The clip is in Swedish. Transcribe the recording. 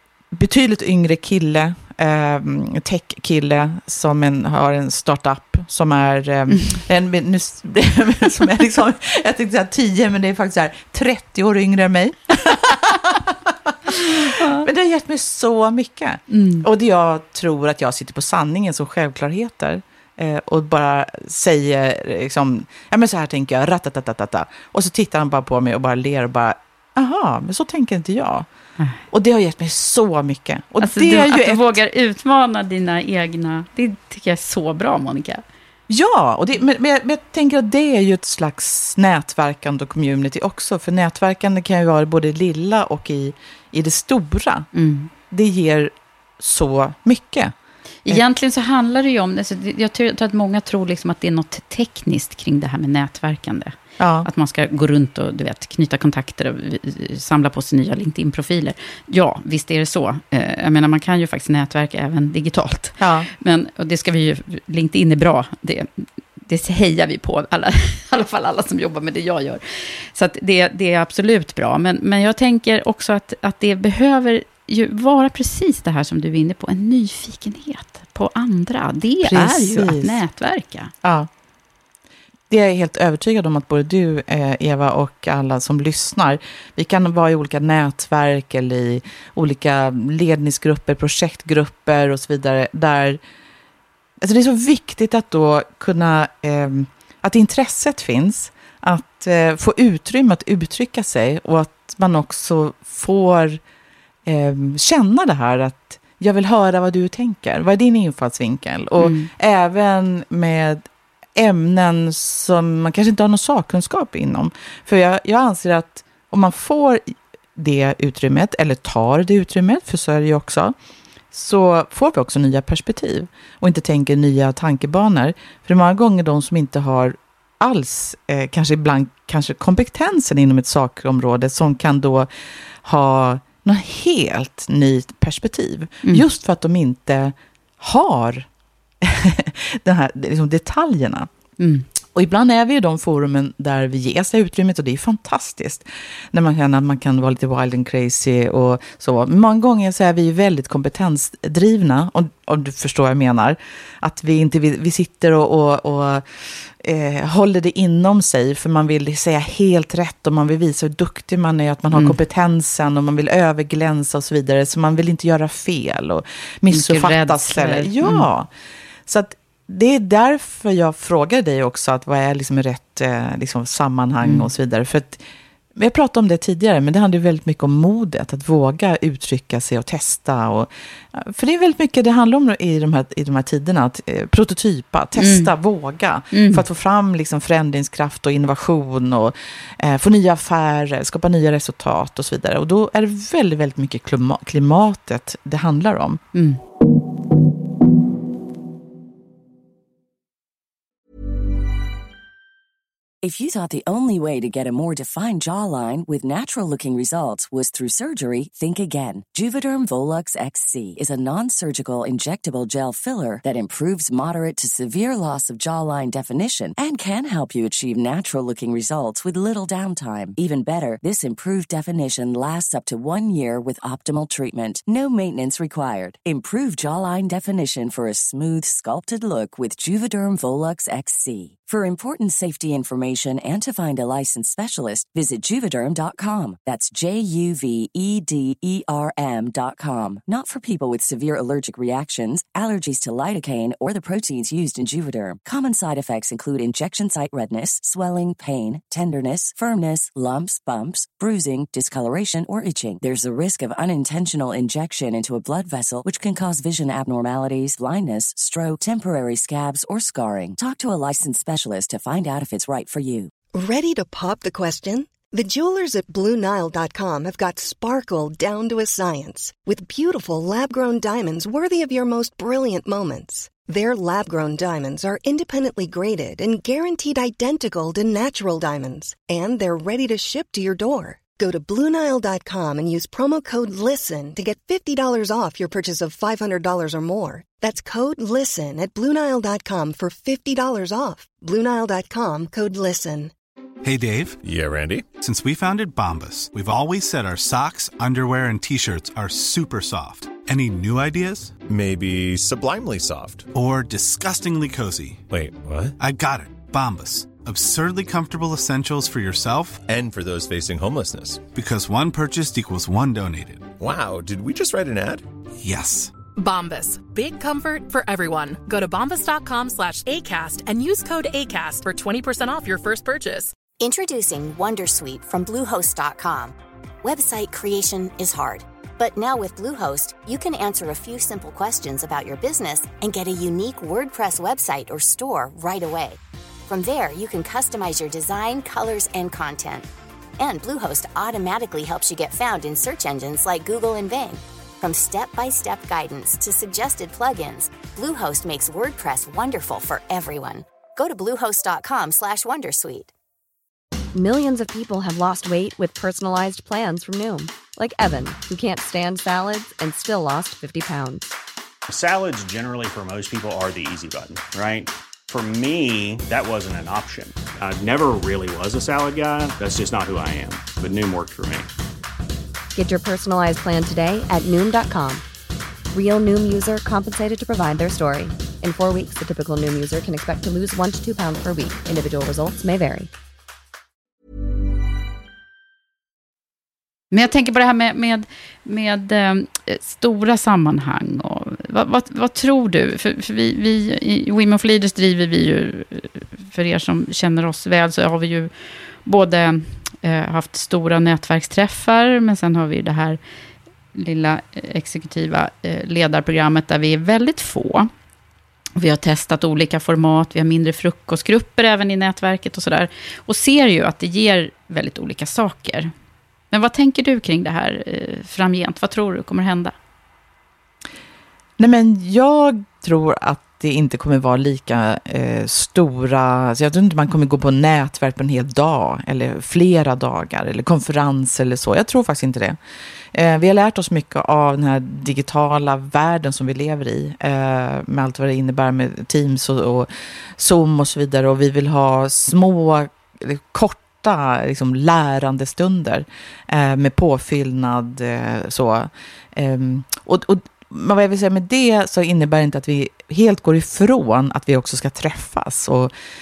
betydligt yngre kille, eh, tech-kille, som en, har en startup som är, eh, en, nu, som är liksom, jag tänkte säga 10, men det är faktiskt så här 30 år yngre än mig. men det har gett mig så mycket. Mm. Och det jag tror att jag sitter på sanningen som självklarheter. Eh, och bara säger, liksom, ja men så här tänker jag, ratatatatata. Och så tittar han bara på mig och bara ler och bara, aha, men så tänker inte jag. Och det har gett mig så mycket. Och Alltså, det du, är ju att du ett... vågar utmana dina egna... Det tycker jag är så bra, Monica. Ja, och det, men, men, jag, men jag tänker att det är ju ett slags nätverkande och community också. För nätverkande kan ju vara både i lilla och i, i det stora. Mm. Det ger så mycket. Egentligen så handlar det ju om... Alltså, jag tror tror att många tror liksom att det är något tekniskt kring det här med nätverkande. Ja, Att man ska gå runt och du vet, knyta kontakter och samla på sig nya LinkedIn-profiler. Ja, visst är det så. Eh, Jag menar, man kan ju faktiskt nätverka även digitalt. ja. Men och det ska vi ju... LinkedIn är bra. Det, det hejar vi på, alla, i alla fall alla som jobbar med det jag gör. Så det, det är absolut bra. Men, men jag tänker också att, att det behöver ju vara precis det här som du är inne på, en nyfikenhet på andra. Det är ju att Precis. nätverka. ja. Det är jag helt övertygad om att både du, eh, Eva, och alla som lyssnar, vi kan vara i olika nätverk eller i olika ledningsgrupper, projektgrupper och så vidare, där alltså det är så viktigt att då kunna, eh, att intresset finns, att eh, få utrymme att uttrycka sig och att man också får eh, känna det här att jag vill höra vad du tänker. Vad är din infallsvinkel? Och mm. även med ämnen som man kanske inte har någon sakkunskap inom. För jag, jag anser att om man får det utrymmet, eller tar det utrymmet, för så är det ju också, så får vi också nya perspektiv och inte tänker nya tankebanor. För det är många gånger de som inte har alls, eh, kanske ibland kanske kompetensen inom ett sakområde som kan då ha något helt nytt perspektiv. Mm. Just för att de inte har de här liksom detaljerna. Mm. Och ibland är vi i de forumen där vi ges det utrymmet och det är fantastiskt. När man känner att man kan vara lite wild and crazy och så. Men många gånger så är vi väldigt kompetensdrivna, och, och du förstår vad jag menar. Att vi inte vi, vi sitter och, och, och eh, håller det inom sig för man vill säga helt rätt och man vill visa hur duktig man är, att man har mm. kompetensen och man vill överglänsa och så vidare. Så man vill inte göra fel och missuppfattas. Ja, mm. Så att det är därför jag frågar dig också, att vad är liksom rätt eh, liksom, sammanhang mm. och så vidare. För att, har pratat om det tidigare, men det handlar väldigt mycket om modet, att våga uttrycka sig och testa. Och, för det är väldigt mycket det handlar om i de här, i de här tiderna, att eh, prototypa, testa, mm. våga. Mm. För att få fram liksom, förändringskraft och innovation och eh, få nya affärer, skapa nya resultat och så vidare. Och då är det väldigt, väldigt mycket klimatet det handlar om. Mm. If you thought the only way to get a more defined jawline with natural looking results was through surgery, think again. Juvederm Volux XC is a non surgical injectable gel filler that improves moderate to severe loss of jawline definition and can help you achieve natural looking results with little downtime. Even better, this improved definition lasts up to one year with optimal treatment. No maintenance required. Improve jawline definition for a smooth, sculpted look with Juvederm Volux XC. For important safety information and to find a licensed specialist, visit juvederm.com. That's J U V E D E R M.com. Not for people with severe allergic reactions, allergies to lidocaine, or the proteins used in Juvederm. Common side effects include injection site redness, swelling, pain, tenderness, firmness, lumps, bumps, bruising, discoloration, or itching. There's a risk of unintentional injection into a blood vessel, which can cause vision abnormalities, blindness, stroke, temporary scabs, or scarring. Talk to a licensed specialist specialist to find out if it's right for you. Ready to pop the question? The jewelers at BlueNile.com have got sparkle down to a science with beautiful lab grown diamonds worthy of your most brilliant moments. Their lab grown diamonds are independently graded and guaranteed identical to natural diamonds, and they're ready to ship to your door. Go to Bluenile.com and use promo code LISTEN to get $50 off your purchase of $500 or more. That's code LISTEN at Bluenile.com for $50 off. Bluenile.com code LISTEN. Hey, Dave. Yeah, Randy. Since we founded Bombus, we've always said our socks, underwear, and t shirts are super soft. Any new ideas? Maybe sublimely soft. Or disgustingly cozy. Wait, what? I got it. Bombus Absurdly comfortable essentials for yourself and for those facing homelessness. Because one purchased equals one donated. Wow, did we just write an ad? Yes. Bombas. Big comfort for everyone. Go to bombas.com slash ACAST and use code ACAST for 20% off your first purchase. Introducing Wondersuite from Bluehost.com. Website creation is hard. But now with Bluehost, you can answer a few simple questions about your business and get a unique WordPress website or store right away. From there, you can customize your design, colors, and content. And Bluehost automatically helps you get found in search engines like Google and Bing. From step-by-step guidance to suggested plugins, Bluehost makes WordPress wonderful for everyone. Go to bluehost.com/wondersuite. Millions of people have lost weight with personalized plans from Noom, like Evan, who can't stand salads and still lost 50 pounds. Salads generally for most people are the easy button, right? For me, that wasn't an option. I never really was a salad guy. That's just not who I am. But Noom worked for me. Get your personalized plan today at Noom.com. Real Noom user compensated to provide their story. In four weeks, the typical Noom user can expect to lose one to two pounds per week. Individual results may vary. Men jag tänker på det här med, med, med eh, stora sammanhang. Och, vad, vad, vad tror du? För, för vi, vi, I Women for Leaders driver vi ju, eh, för er som känner oss väl, så har vi ju både eh, haft stora nätverksträffar, men sen har vi det här lilla exekutiva eh, ledarprogrammet där vi är väldigt få. Vi har testat olika format, vi har mindre frukostgrupper även i nätverket och sådär. Och ser ju att det ger väldigt olika saker. Men vad tänker du kring det här eh, framgent? Vad tror du kommer hända? Nej, men jag tror att det inte kommer vara lika eh, stora... Alltså jag tror inte man kommer gå på nätverk på en hel dag eller flera dagar eller konferens eller så. Jag tror faktiskt inte det. Eh, vi har lärt oss mycket av den här digitala världen som vi lever i eh, med allt vad det innebär med Teams och, och Zoom och så vidare. Och vi vill ha små, eh, korta liksom, lärandestunder eh, med påfyllnad. Eh, så. Ehm, och, och men vad jag vill säga med det så innebär det inte att vi helt går ifrån att vi också ska träffas och